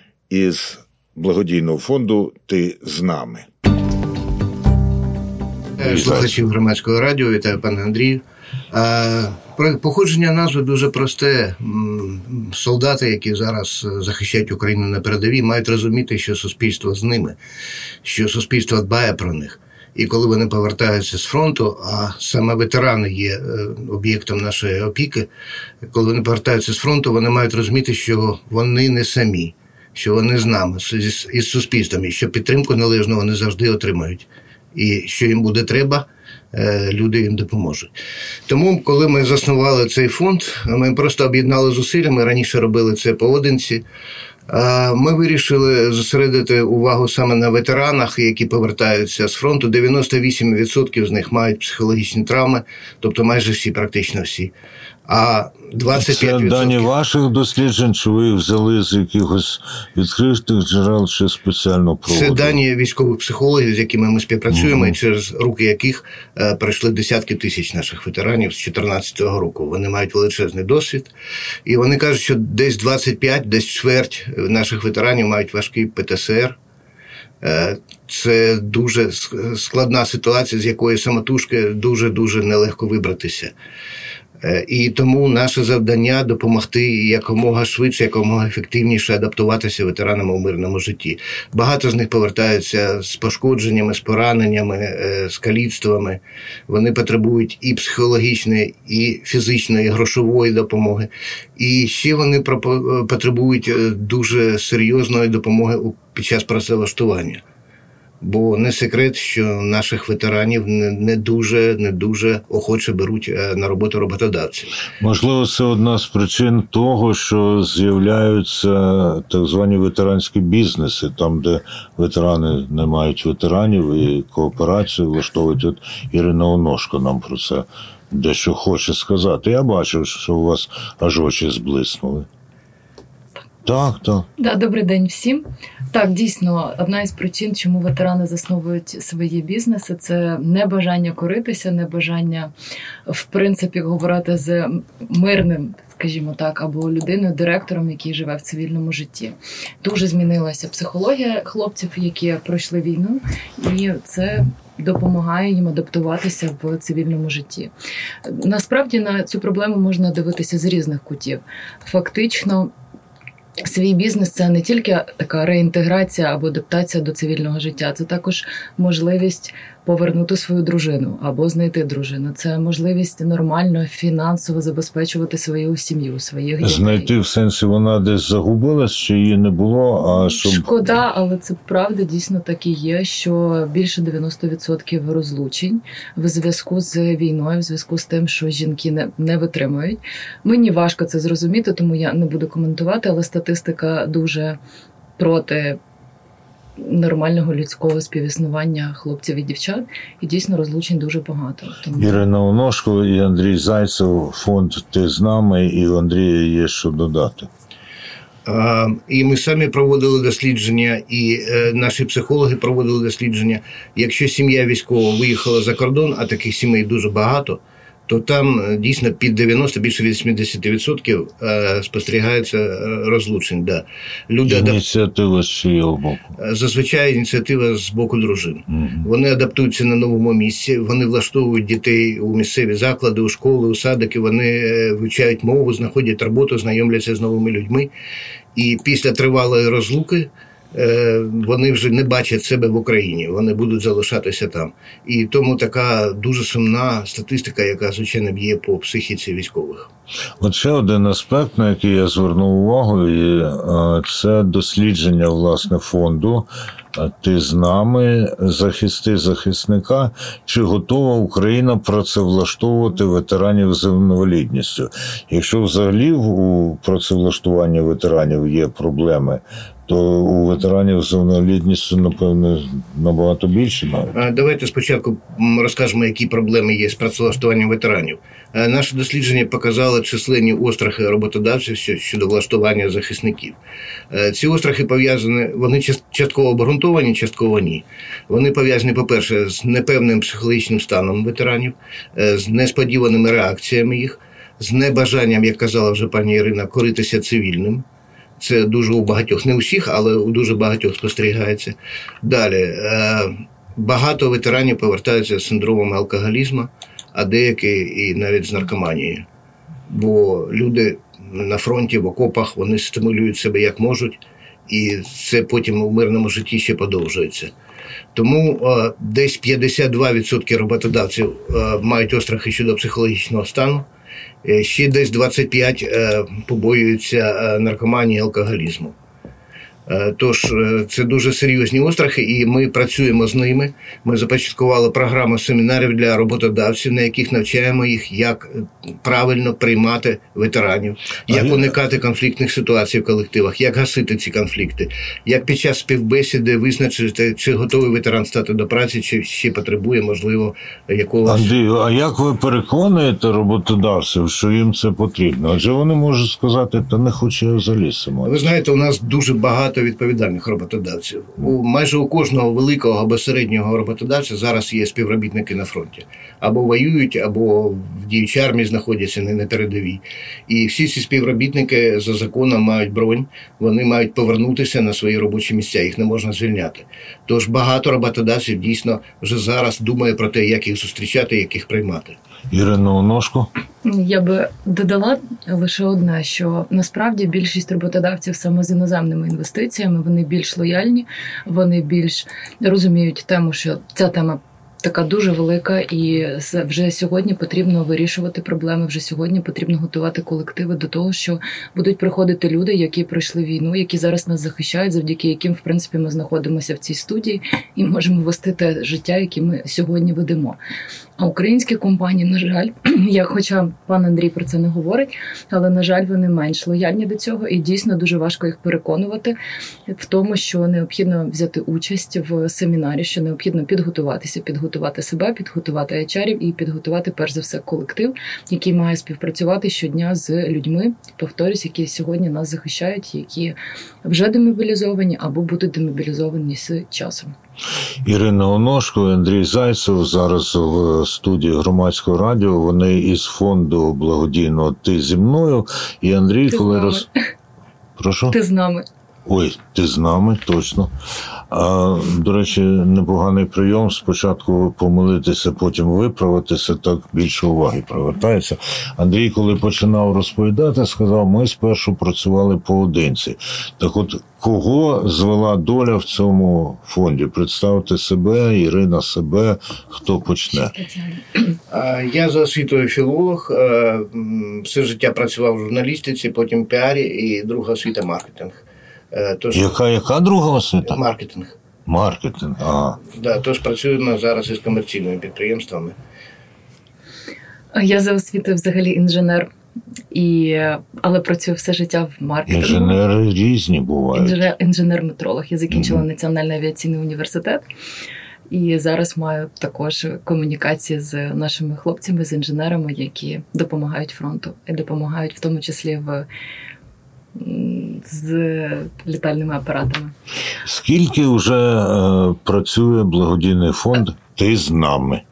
із благодійного фонду Ти з нами. Слухачів громадського радіо, вітаю пане Андрію. Походження назви дуже просте. Солдати, які зараз захищають Україну на передовій, мають розуміти, що суспільство з ними, що суспільство дбає про них. І коли вони повертаються з фронту, а саме ветерани є е, об'єктом нашої опіки, коли вони повертаються з фронту, вони мають розуміти, що вони не самі, що вони з нами, із суспільством, і що підтримку належну вони завжди отримають. І що їм буде треба, е, люди їм допоможуть. Тому, коли ми заснували цей фонд, ми просто об'єднали зусилля. Ми раніше робили це поодинці. Ми вирішили зосередити увагу саме на ветеранах, які повертаються з фронту. 98% з них мають психологічні травми, тобто майже всі, практично всі. А 25%... Це дані ваших досліджень, чи ви взяли з якихось відкритих джерел чи спеціально проводили? Це дані військових психологів, з якими ми співпрацюємо, mm-hmm. і через руки яких е, пройшли десятки тисяч наших ветеранів з 2014 року. Вони мають величезний досвід, і вони кажуть, що десь 25, десь чверть наших ветеранів мають важкий ПТСР. Е, це дуже складна ситуація, з якої самотужки дуже дуже нелегко вибратися. Е, і тому наше завдання допомогти якомога швидше, якомога ефективніше адаптуватися ветеранам у мирному житті. Багато з них повертаються з пошкодженнями, з пораненнями, е, з каліцтвами. Вони потребують і психологічної, і фізичної, і грошової допомоги. І ще вони потребують е, дуже серйозної допомоги під час працевлаштування. Бо не секрет, що наших ветеранів не дуже не дуже охоче беруть е, на роботу роботодавців. Можливо, це одна з причин того, що з'являються так звані ветеранські бізнеси, там де ветерани не мають ветеранів і кооперацію влаштовують. От Ірина Оношко нам про це дещо хоче сказати. Я бачив, що у вас аж очі зблиснули. Так, так. Да, добрий день всім. Так, дійсно, одна із причин, чому ветерани засновують свої бізнеси, це небажання коритися, небажання, в принципі, говорити з мирним, скажімо так, або людиною, директором, який живе в цивільному житті. Дуже змінилася психологія хлопців, які пройшли війну, і це. Допомагає їм адаптуватися в цивільному житті. Насправді на цю проблему можна дивитися з різних кутів. Фактично, Свій бізнес це не тільки така реінтеграція або адаптація до цивільного життя, це також можливість повернути свою дружину або знайти дружину. Це можливість нормально фінансово забезпечувати свою сім'ю, своїх дітей. знайти в сенсі вона десь загубилась, чи її не було. А щоб шкода, але це правда дійсно так і є. Що більше 90% розлучень в зв'язку з війною, в зв'язку з тим, що жінки не, не витримують. Мені важко це зрозуміти, тому я не буду коментувати, але статистика дуже проти нормального людського співіснування хлопців і дівчат, і дійсно розлучень дуже багато. Тому... Ірина Оношко і Андрій Зайцев, фонд Ти з нами, і у Андрія є що додати. І ми самі проводили дослідження, і е, наші психологи проводили дослідження. Якщо сім'я військова виїхала за кордон, а таких сімей дуже багато то там е, дійсно під 90, більше 80% е, спостерігається е, розлучень. Да. Люди Ініціатива з чиєго боку? Зазвичай ініціатива з боку дружин. Угу. Вони адаптуються на новому місці, вони влаштовують дітей у місцеві заклади, у школи, у садики, вони вивчають мову, знаходять роботу, знайомляться з новими людьми. І після тривалої розлуки. Е, вони вже не бачать себе в Україні, вони будуть залишатися там. І тому така дуже сумна статистика, яка звичайно б'є по психіці військових. От ще один аспект, на який я звернув увагу, і це дослідження власне фонду. Ти з нами захисти захисника, чи готова Україна працевлаштовувати ветеранів з інвалідністю? Якщо взагалі у працевлаштуванні ветеранів є проблеми, то у ветеранів з інвалідністю, набагато більше навіть. Давайте спочатку розкажемо, які проблеми є з працевлаштуванням ветеранів. Наше дослідження показало численні острахи роботодавців щодо влаштування захисників. Ці острахи пов'язані, вони частково обґрунтовані, частково ні. Вони пов'язані, по-перше, з непевним психологічним станом ветеранів, з несподіваними реакціями їх, з небажанням, як казала вже пані Ірина, коритися цивільним. Це дуже у багатьох, не усіх, але у дуже багатьох спостерігається. Далі е, багато ветеранів повертаються з синдромом алкоголізму, а деякі і навіть з наркоманією. Бо люди на фронті, в окопах, вони стимулюють себе як можуть, і це потім у мирному житті ще подовжується. Тому е, десь 52% роботодавців е, мають острахи щодо психологічного стану. Е, ще десь 25 е, побоюються е, наркоманії і алкоголізму. Е, тож е, це дуже серйозні острахи, і ми працюємо з ними. Ми започаткували програму семінарів для роботодавців, на яких навчаємо їх, як правильно приймати ветеранів, як уникати конфліктних ситуацій в колективах, як гасити ці конфлікти, як під час співбесіди визначити, чи готовий ветеран стати до праці, чи ще потребує, можливо, якогось. Андрію, а як ви переконуєте роботодавців, що їм це потрібно? Адже вони можуть сказати, та не хочу я взагалі сама. Ви знаєте, у нас дуже багато багато відповідальних роботодавців. У майже у кожного великого або середнього роботодавця зараз є співробітники на фронті або воюють, або в діючій армії знаходяться не на передовій. І всі ці співробітники за законом мають бронь, вони мають повернутися на свої робочі місця, їх не можна звільняти. Тож багато роботодавців дійсно вже зараз думає про те, як їх зустрічати, як їх приймати. Ірина Оношко? Я би додала лише одне: що насправді більшість роботодавців саме з іноземними інвестиціями вони більш лояльні, вони більш розуміють тему, що ця тема така дуже велика, і вже сьогодні потрібно вирішувати проблеми. Вже сьогодні потрібно готувати колективи до того, що будуть приходити люди, які пройшли війну, які зараз нас захищають, завдяки яким, в принципі, ми знаходимося в цій студії і можемо вести те життя, яке ми сьогодні ведемо. А українські компанії, на жаль, як хоча пан Андрій про це не говорить, але на жаль, вони менш лояльні до цього, і дійсно дуже важко їх переконувати в тому, що необхідно взяти участь в семінарі, що необхідно підготуватися, підготувати себе, підготувати HR і підготувати перш за все колектив, який має співпрацювати щодня з людьми, повторюсь, які сьогодні нас захищають, які вже демобілізовані або будуть демобілізовані з часом. Ірина Оношко, Андрій Зайцев зараз в студії громадського радіо. Вони із фонду благодійного Ти зі мною. І Андрій, ти коли роз. Прошу? Ти з нами. Ой, ти з нами, точно. А, До речі, непоганий прийом. Спочатку помилитися, потім виправитися, так більше уваги привертається. Андрій, коли починав розповідати, сказав: ми спершу працювали поодинці. Так, от кого звела доля в цьому фонді? Представте себе, Ірина себе, хто почне? Я за освітою філолог, все життя працював в журналістиці, потім піарі і друга освіта маркетинг. Е, тож, Яка яка друга освіта? Маркетинг. Маркетинг, ага. Да, Тож працюємо зараз із комерційними підприємствами. Я за освітою взагалі інженер, і, але працюю все життя в маркетингу. Інженери різні бувають. Інженер-метролог. Я закінчила mm-hmm. Національний авіаційний університет. І зараз маю також комунікації з нашими хлопцями, з інженерами, які допомагають фронту і допомагають в тому числі в з літальними апаратами. Скільки вже е, працює благодійний фонд? Ти з нами?